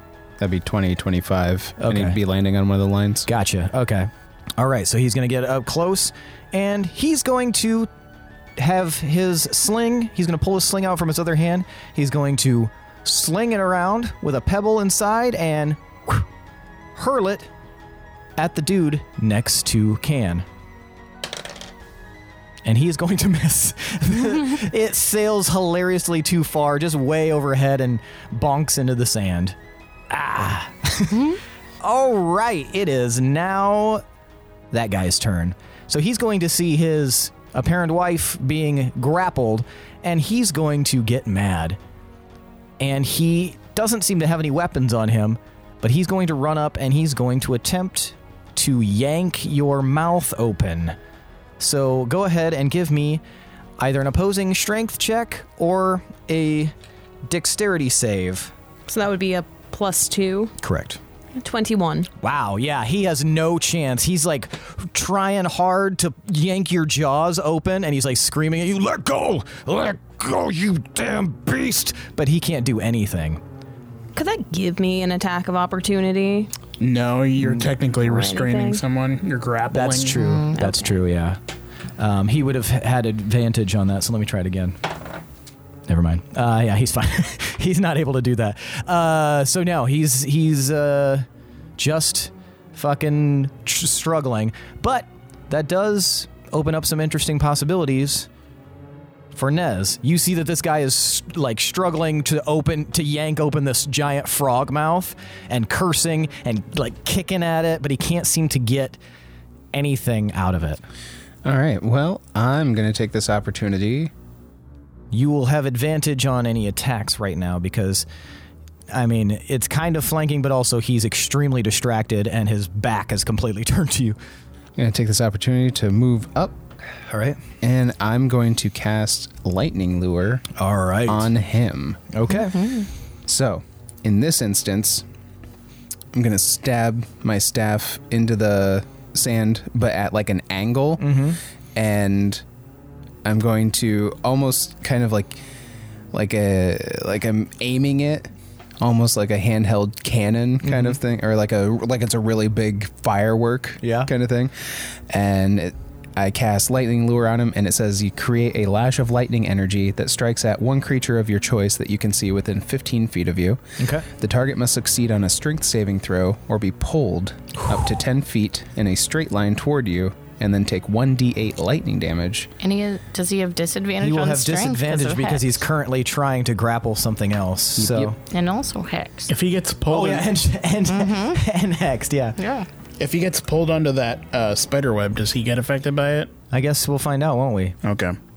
that'd be 20, 25. And Okay. he'd be landing on one of the lines. Gotcha. Okay. All right. So he's going to get up close and he's going to have his sling. He's going to pull his sling out from his other hand. He's going to sling it around with a pebble inside and whew, hurl it at the dude next to Can. And he is going to miss. it sails hilariously too far, just way overhead, and bonks into the sand. Ah. All right, it is now that guy's turn. So he's going to see his apparent wife being grappled, and he's going to get mad. And he doesn't seem to have any weapons on him, but he's going to run up and he's going to attempt to yank your mouth open. So go ahead and give me either an opposing strength check or a dexterity save. So that would be a plus two. Correct. 21. Wow, yeah, he has no chance. He's like trying hard to yank your jaws open and he's like screaming at you, let go, let go, you damn beast. But he can't do anything. Could that give me an attack of opportunity? No, you're technically restraining anything. someone. You're Mm-hmm. grappling. That's true. That's true, yeah. Um, he would have had advantage on that, so let me try it again. Never mind. Uh, yeah, he's fine. he's not able to do that. Uh, so no, he's he's uh, just fucking tr- struggling. But that does open up some interesting possibilities for Nez. You see that this guy is like struggling to open to yank open this giant frog mouth and cursing and like kicking at it, but he can't seem to get anything out of it. All right. Well, I'm going to take this opportunity. you will have advantage on any attacks right now because I mean, it's kind of flanking, but also he's extremely distracted and his back is completely turned to you. I'm going to take this opportunity to move up, All right. and I'm going to cast lightning lure All right. on him. okay. So, in this instance, I'm gonna stab my staff into the sand, but at like an angle, Mm-hmm. and I'm going to almost kind of like, like a like I'm aiming it, almost like a handheld cannon kind Mm-hmm. of thing, or like a like it's a really big firework, Yeah. kind of thing, and. It, I cast lightning lure on him, and it says you create a lash of lightning energy that strikes at one creature of your choice that you can see within 15 feet of you. Okay. The target must succeed on a strength saving throw or be pulled up to 10 feet in a straight line toward you and then take 1d8 lightning damage. And he does he have disadvantage He will on have strength disadvantage of because he's hex? currently trying to grapple something else. So. Yep. and also hex. If he gets Oh pulled, yeah, and and, and hexed, yeah. Mm-hmm. Yeah. if he gets pulled onto that uh, spider web, does he get affected by it? I guess we'll find out, won't we? Okay.